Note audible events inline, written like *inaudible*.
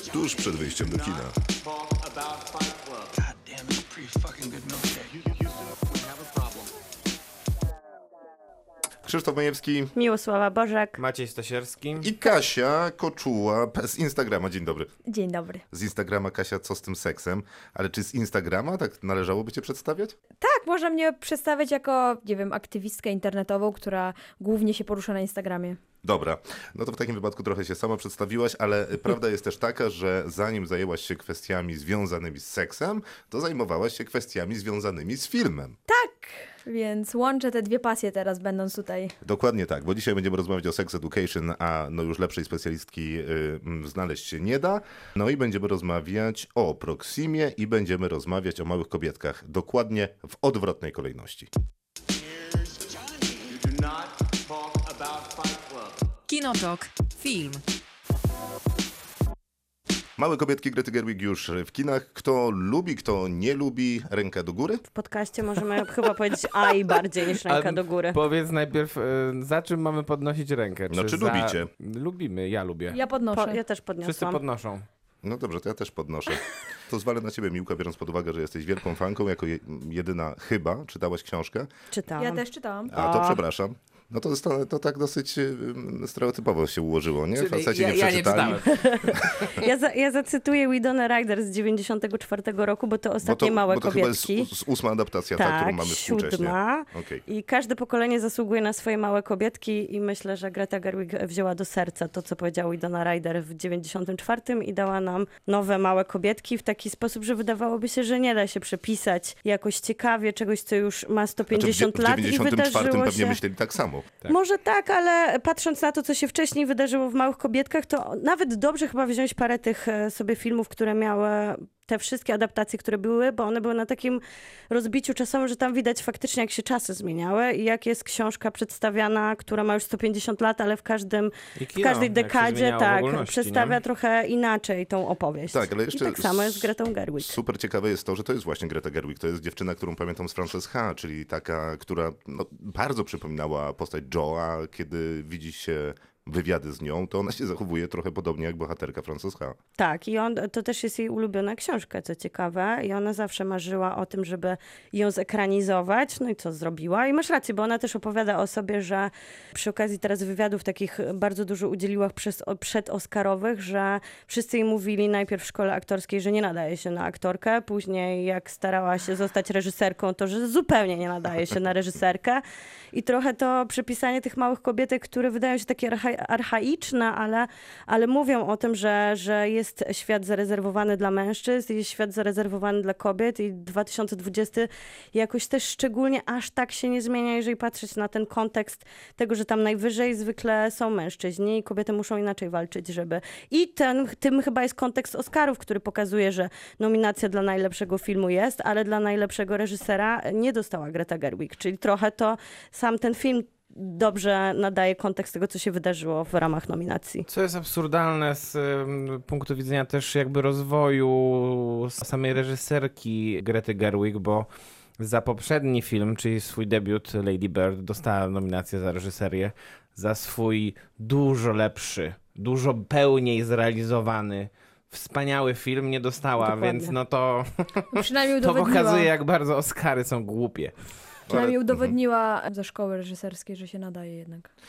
Tuż przed wyjściem do kina. Krzysztof Majewski Miłosława Bożek. Maciej Stasierski. i Kasia Koczuła z Instagrama. Dzień dobry. Dzień dobry. Z Instagrama Kasia, co z tym seksem? Ale czy z Instagrama tak należałoby cię przedstawiać? Tak, można mnie przedstawiać jako, nie wiem, aktywistkę internetową, która głównie się porusza na Instagramie. Dobra, no to w takim wypadku trochę się sama przedstawiłaś, ale prawda jest też taka, że zanim zajęłaś się kwestiami związanymi z seksem, to zajmowałaś się kwestiami związanymi z filmem. Tak, więc łączę te dwie pasje teraz, będąc tutaj. Dokładnie tak, bo dzisiaj będziemy rozmawiać o sex education, a no już lepszej specjalistki y, znaleźć się nie da. No i będziemy rozmawiać o Proximie i będziemy rozmawiać o małych kobietkach, dokładnie w odwrotnej kolejności. Kinotok. Film. Małe kobietki Grety Gerwig już w kinach. Kto lubi, kto nie lubi, rękę do góry. W podcaście możemy *laughs* chyba powiedzieć aj bardziej niż ręka do góry. Powiedz najpierw, e, za czym mamy podnosić rękę? No, czy za... lubicie? Lubimy, ja lubię. Ja podnoszę. Po, ja też Wszyscy podniosłam. podnoszą. No dobrze, to ja też podnoszę. To zwalę na ciebie, Miłka, biorąc pod uwagę, że jesteś wielką fanką, jako je, jedyna chyba czytałaś książkę. Czytałam. Ja też czytałam. A to przepraszam. No to, to, to tak dosyć y, stereotypowo się ułożyło, nie? Czyli Faceci ja, nie ja przeczytali. czytałem. *laughs* Ja, za, ja zacytuję Widona Ryder z 94 roku, bo to Bo ostatnie to, małe bo to chyba jest kobietki. z, z ósma adaptacja, ta, którą tak, mamy współcześnie. siódma. Okej. I każde pokolenie zasługuje na swoje małe kobietki i myślę, że Greta Gerwig wzięła do serca to, co powiedział Widona Ryder w 94 i dała nam nowe małe kobietki w taki sposób, że wydawałoby się, że nie da się przepisać jakoś ciekawie czegoś, co już ma Znaczy, w, 150 w lat i 94 wydarzyło pewnie się... myśleli tak samo. Może tak, ale patrząc na to, co się wcześniej wydarzyło w Małych Kobiedkach, to nawet dobrze chyba wziąć parę tych e, sobie filmów, które miały te wszystkie adaptacje, które były, bo one były na takim rozbiciu czasowym, że tam widać faktycznie, jak się czasy zmieniały i jak jest książka przedstawiana, która ma już 150 lat, ale w każdym, I w kino, każdej dekadzie tak, przedstawia nie? trochę inaczej tą opowieść. Tak, ale jeszcze I tak samo jest z Gretą Gerwig. Super ciekawe jest to, że to jest właśnie Greta Gerwig. To jest dziewczyna, którą pamiętam z Frances H., czyli taka, która no, bardzo przypominała postać Joe'a. Kiedy widzi się wywiady z nią, to ona się zachowuje trochę podobnie jak bohaterka Frances H. Tak, i on, to też jest jej ulubiona książka, co ciekawe. I ona zawsze marzyła o tym, żeby ją zekranizować. No i co zrobiła? I masz rację, bo ona też opowiada o sobie, że przy okazji teraz wywiadów takich bardzo dużo udzieliła przez, przedoskarowych, że wszyscy jej mówili najpierw w szkole aktorskiej, że nie nadaje się na aktorkę. Później jak starała się zostać reżyserką, to że zupełnie nie nadaje się na reżyserkę. I trochę to przypisanie tych małych kobietek, które wydają się takie archa archaiczne, ale, ale mówią o tym, że, że jest świat zarezerwowany dla mężczyzn, jest świat zarezerwowany dla kobiet i 2020 jakoś też szczególnie aż tak się nie zmienia, jeżeli patrzeć na ten kontekst tego, że tam najwyżej zwykle są mężczyźni i kobiety muszą inaczej walczyć, żeby... I ten, tym chyba jest kontekst Oscarów, który pokazuje, że nominacja dla najlepszego filmu jest, ale dla najlepszego reżysera nie dostała Greta Gerwig, czyli trochę to sam ten film dobrze nadaje kontekst tego, co się wydarzyło w ramach nominacji. Co jest absurdalne z punktu widzenia też jakby rozwoju samej reżyserki Grety Gerwig, bo za poprzedni film, czyli swój debiut Lady Bird, dostała nominację za reżyserię, za swój dużo lepszy, dużo pełniej zrealizowany, wspaniały film nie dostała, Dokładnie. więc no to, Przynajmniej *laughs* to pokazuje jak bardzo Oscary są głupie. Przynajmniej Ale- udowodniła ze szkoły reżyserskiej, że się nadaje jednak.